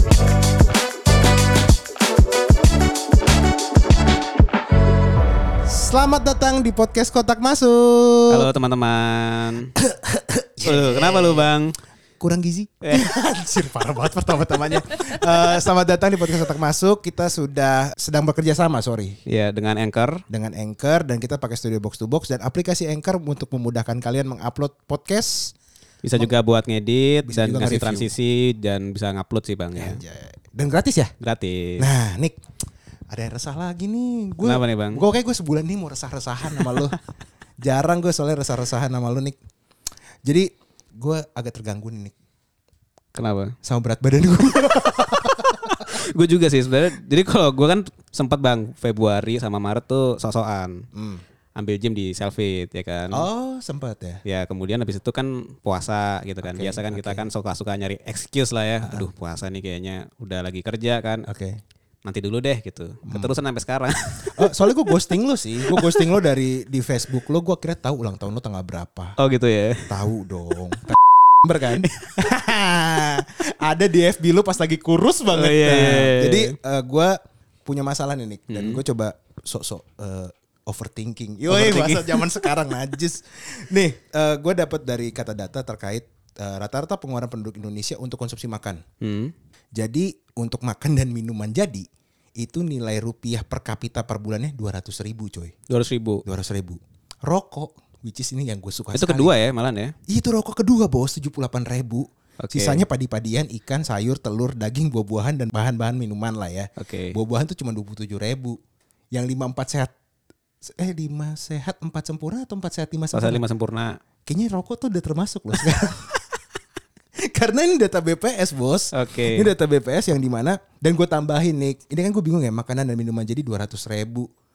Selamat datang di podcast Kotak Masuk. Halo teman-teman. Aduh, kenapa lu bang? Eh, kurang gizi. Anjir parah banget pertama-tamanya. Eh, selamat datang di podcast Kotak Masuk. Kita sudah sedang bekerja sama, sorry. Ya dengan Anchor. Dengan Anchor dan kita pakai Studio Box to Box dan aplikasi Anchor untuk memudahkan kalian mengupload podcast. Bisa juga buat ngedit Bisa dan juga nge-review. ngasih transisi dan bisa ngupload sih bang ya. Anjay. Dan gratis ya? Gratis. Nah, Nick, ada yang resah lagi nih. Gua, Iya. Kenapa nih, Bang? Gue kayak gue sebulan nih mau resah-resahan sama lu. Jarang gue soalnya resah-resahan sama lu, Nick. Jadi gue agak terganggu nih, Nick. Kenapa? Sama berat badan gue. gue juga sih sebenarnya. Jadi kalau gue kan sempat bang Februari sama Maret tuh sosokan. Ambil gym di Selfit ya kan. Hmm. Oh, sempat ya. Ya kemudian habis itu kan puasa gitu kan. Biasa kan kita kan suka-suka nyari excuse lah ya. Aduh puasa nih kayaknya udah lagi kerja kan. Oke. Hmm. Nanti dulu deh gitu. Keterusan sampai sekarang. Oh, soalnya gue ghosting lo sih. Gue ghosting lo dari di Facebook lo. Gue kira tahu ulang tahun lo tanggal berapa. oh gitu ya. Tahu dong. Ember kan? Ada di FB lu pas lagi kurus banget. Oh, iya, Nah, iya, iya. Mm-hmm. Jadi gue punya masalah nih Nick dan gue coba sok-sok eh, overthinking. Yoi, Overthinking. masa zaman sekarang najis. Nih, gue dapat dari kata data terkait eh, rata-rata pengeluaran penduduk Indonesia untuk konsumsi makan. Hmm. Jadi untuk makan dan minuman jadi itu nilai rupiah per kapita per bulannya 200 ribu coy. 200 ribu. 200 ribu. Rokok, which is ini yang gue suka Itu sekali. kedua ya malan ya. Iya, Itu rokok kedua bos 78 ribu. Oke. Sisanya padi-padian, ikan, sayur, telur, daging, buah-buahan dan bahan-bahan minuman lah ya. Oke. Buah-buahan tuh cuma 27 ribu. Yang 5 4 sehat eh 5 sehat 4 sempurna atau 4 sehat 5 Pasal sempurna? lima sempurna. Kayaknya rokok tuh udah termasuk loh sekarang. Karena ini data BPS bos. Oke. Ini data BPS yang dimana dan gue tambahin nih. Ini kan gue bingung ya makanan dan minuman jadi 200 ribu.